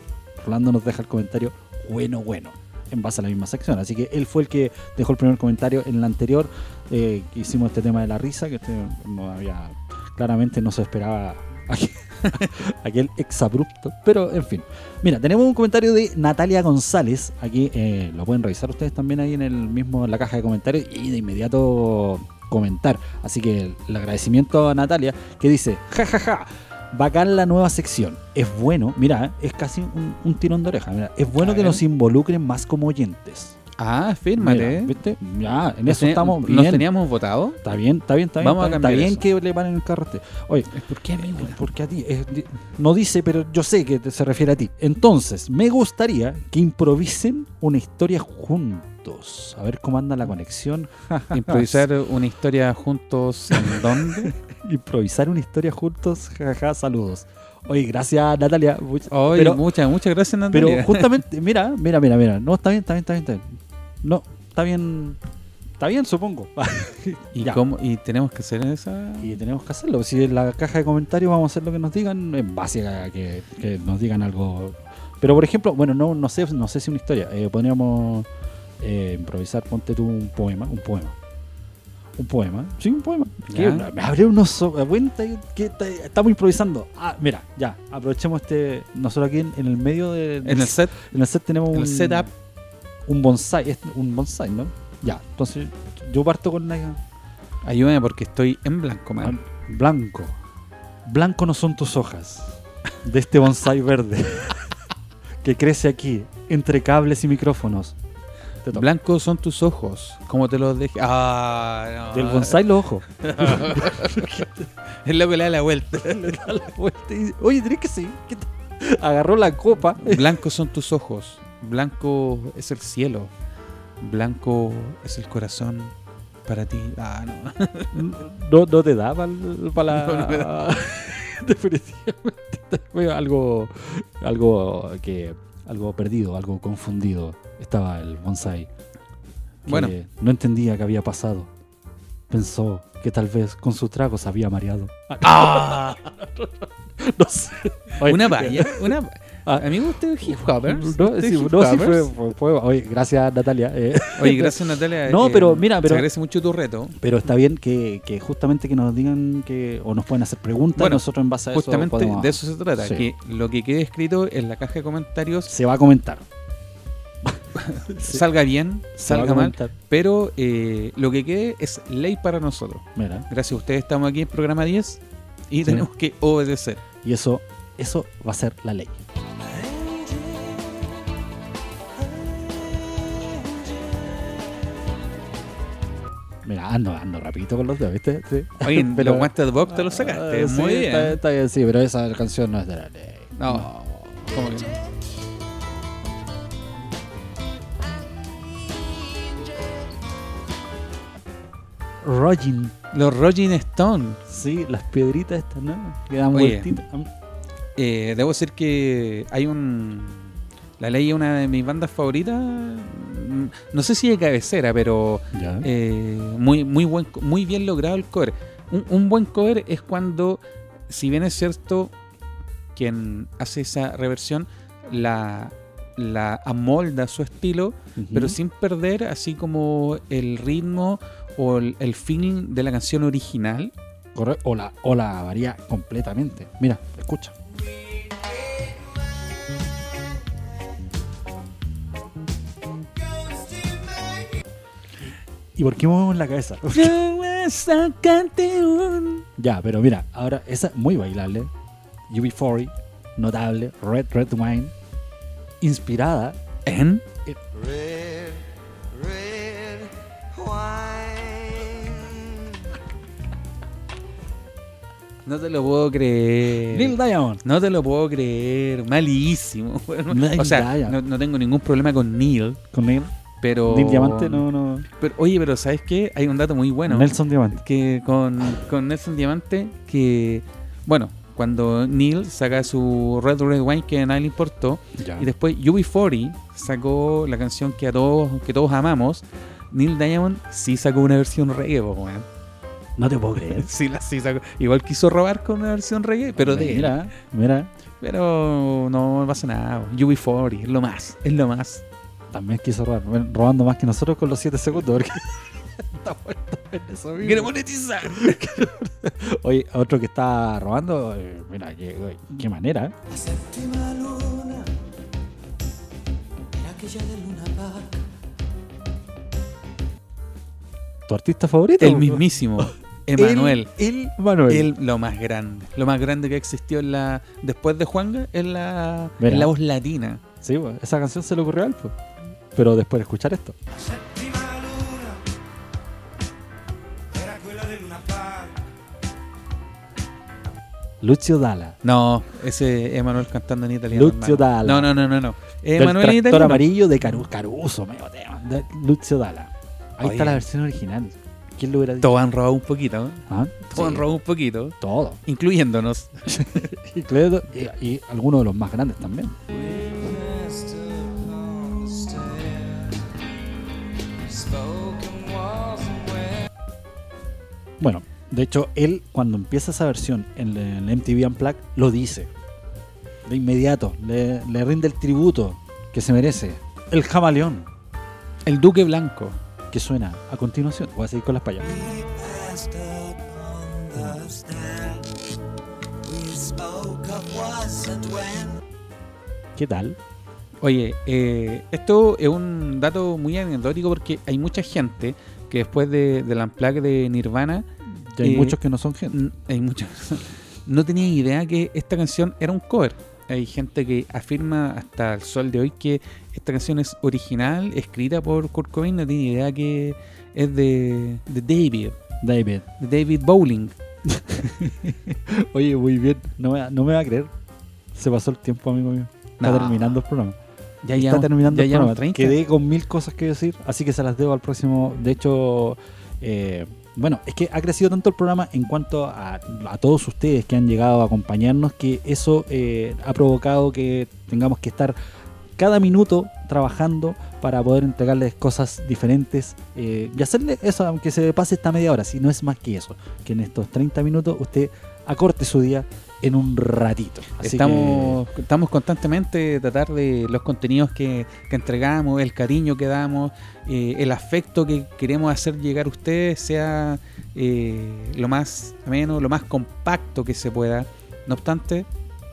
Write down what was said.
Rolando nos deja el comentario bueno, bueno, en base a la misma sección. Así que él fue el que dejó el primer comentario en la anterior, eh, que hicimos este tema de la risa, que este no había, claramente no se esperaba aquel, aquel exabrupto. Pero, en fin. Mira, tenemos un comentario de Natalia González. Aquí eh, lo pueden revisar ustedes también ahí en el mismo en la caja de comentarios y de inmediato comentar. Así que el, el agradecimiento a Natalia que dice, jajaja, ja, ja, bacán la nueva sección. Es bueno, mira, eh, es casi un, un tirón de oreja. mira, es bueno A que ver. nos involucren más como oyentes. Ah, fírmate. Mira, eh. ¿viste? Ya, en Nos eso teni- estamos bien. Nos teníamos votado. Está bien, está bien, está bien. Vamos a está, cambiar está bien eso. que le paren el carro a usted. Oye, ¿Por qué, amigo? porque a ti, eh, di- no dice, pero yo sé que te- se refiere a ti. Entonces, me gustaría que improvisen una historia juntos. A ver cómo anda la conexión. Improvisar una historia juntos en dónde. Improvisar una historia juntos, jaja, saludos. Oye, gracias Natalia. Much- Oye, pero, muchas, muchas gracias, pero Natalia. justamente, mira, mira, mira, mira. No, está bien, está bien, está bien, está bien. No, está bien. Está bien, supongo. ¿Y, ya. cómo- y tenemos que hacer esa. Y tenemos que hacerlo. Si en la caja de comentarios vamos a hacer lo que nos digan, en base a que, que nos digan algo. Pero por ejemplo, bueno, no, no sé, no sé si una historia. Eh, podríamos eh, improvisar, ponte tú un poema, un poema. Un poema, sí, un poema. Que- Ya. Me abre unos so- cuenta y que ta- estamos improvisando. Ah, mira, ya, aprovechemos este. Nosotros aquí en, en el medio de, En el set, en el set tenemos en un el setup. Un bonsai, es un bonsai, ¿no? Ya, entonces yo parto con la Ayúdame porque estoy en blanco, man. Blanco. Blanco no son tus hojas. De este bonsai verde. que crece aquí, entre cables y micrófonos. Te toca. Blancos son tus ojos. Como te los dejé. Ah, no. Del bonsai los ojos. Es lo que le da la vuelta. Le da la vuelta y dice, Oye, tenés que seguir. ¿qué te-?" Agarró la copa. Blancos son tus ojos. Blanco es el cielo. Blanco es el corazón para ti. Ah, no. No, no te da para la. No, no me Definitivamente. Fue algo. Algo que. Algo perdido, algo confundido. Estaba el bonsai. que Bueno, no entendía que había pasado. Pensó que tal vez con sus tragos había mareado. no sé. Oye, Ah. una valla. Una... Ah. Amigo, usted es hip hoppers. No, ¿Usted es sí, hip no, sí hoppers? fue, fue- fue- Oye, gracias Natalia. eh. Oye, gracias Natalia. No, pero mira, pero- Te agradece mucho tu reto. Pero está bien que, que justamente que nos digan que o nos pueden hacer preguntas Bueno, y nosotros en base a Justamente eso podemos- de eso se trata. Sí. Que lo que quede escrito en la caja de comentarios se va a comentar. salga bien, Se va a salga mal, comentar. pero eh, lo que quede es ley para nosotros. Mira, Gracias a ustedes estamos aquí en programa 10 y tenemos que obedecer. y eso eso va a ser la ley. Mira, ando, ando rapidito con los dedos, ¿viste? Sí. Oye, Pero- los guantes de Bob te los sacaste. Ah, sí, Muy bien. Está, está bien, sí, pero esa canción no es de la ley. No. ¿Cómo que? Rogin, Los Rolling Stone. sí, las piedritas estas, ¿no? Que dan Oye. vueltita. Eh, debo decir que hay un. La ley es una de mis bandas favoritas. mm, No sé si de cabecera, pero Ya. eh, muy, muy, buen, muy bien logrado el cover. Un, un buen cover es cuando, si bien es cierto, quien hace esa reversión la, la amolda a su estilo, Ujú. pero sin perder así como el ritmo o el, el feeling de la canción original. Corre- o, la, o la varía completamente. Mira, escucha. ¿Y por qué movemos la cabeza? ya, pero mira, ahora esa muy bailable. UB40, notable, Red Red Wine, inspirada. ¿En? Red, red wine. No te lo puedo creer. Neil Diamond. No te lo puedo creer. Malísimo. Neil o sea, Diamond. no, no tengo ningún problema con Neil, Con Neil, pero. Neil Diamante, no, no. Pero, oye, pero ¿sabes qué? Hay un dato muy bueno. Nelson Diamante. Que con, con Nelson Diamante, que. Bueno, cuando Neil saca su Red Red Wine, que a nadie le importó, Ya. y después UB40 sacó la canción que a todos, que todos amamos. Neil Diamond sí sacó una versión reggae, po, weón. No te puedo creer. Sí, la- sí sacó. Igual quiso robar con una versión reggae, pero de él. mira, mira. Pero no pasa nada. UB40 es lo más, es lo más. También quiso robar, bueno, robando más que nosotros con los 7 segundos, porque está puesto en eso mismo. Quiere monetizar. Oye, a otro que está robando, eh, mira, qué, oye, qué manera. ¿eh? La séptima luna era aquella de Luna Park. Tu artista favorito. El mismísimo, Emanuel. El, Manuel. El, lo más grande. Lo más grande que existió en la, después de Juanga es la, Verá. en la voz latina. Sí, bueno, esa canción se le ocurrió a él, pues. Pero después de escuchar esto. La séptima luna era quella de Luna Park. Lucio Dalla. No, ese Emanuel cantando en italiano. Lucio hermano. Dalla. No, no, no, no. no. Del Emanuel en tractor italiano. amarillo de Caru- Caruso, medio tema. de Lucio Dalla. Ahí Oye. está la versión original. ¿Quién lo hubiera dicho? Todos han robado un poquito. ¿eh? Ah, Todos sí, han robado un poquito. todo. Incluyéndonos. Y, Cledo- y- y algunos de los más grandes también. We passed upon the stair. Spoken wasn't where. Bueno, de hecho, él cuando empieza esa versión en el- en el MTV Unplugged, lo dice. De inmediato, le, le rinde el tributo que se merece. El jamaleón, El Duque Blanco. que suena a continuación. Voy a seguir con las payas. We passed upon the stair. We spoke of wasn't when. ¿Qué tal? Oye, eh, esto es un dato muy anecdótico porque hay mucha gente que después de, del Unplugged de Nirvana, Ya hay Eh, muchos que no son gente. n- hay mucha, no tenía idea que esta canción era un cover. Hay gente que afirma hasta el sol de hoy que esta canción es original, escrita por Kurt Cobain, no tiene idea que es de, de David, David. de David Bowling. Oye, muy bien. No me, va- no me va a creer. Se pasó el tiempo, amigo mío. Está No. terminando el programa. Está Ya llevamos- terminando ya el llevamos programa. 30. Quedé con mil cosas que decir, así que se las debo al próximo. De hecho, eh, bueno, es que ha crecido tanto el programa en cuanto a, a todos ustedes que han llegado a acompañarnos que eso eh, ha provocado que tengamos que estar cada minuto trabajando para poder entregarles cosas diferentes eh, y hacerle eso, aunque se pase esta media hora, si no es más que eso, que en estos 30 minutos usted acorte su día en un ratito. Así que- estamos, estamos constantemente tratar de los contenidos que, que entregamos, el cariño que damos, eh, el afecto que queremos hacer llegar a ustedes sea eh, lo más ameno, lo más compacto que se pueda. No obstante,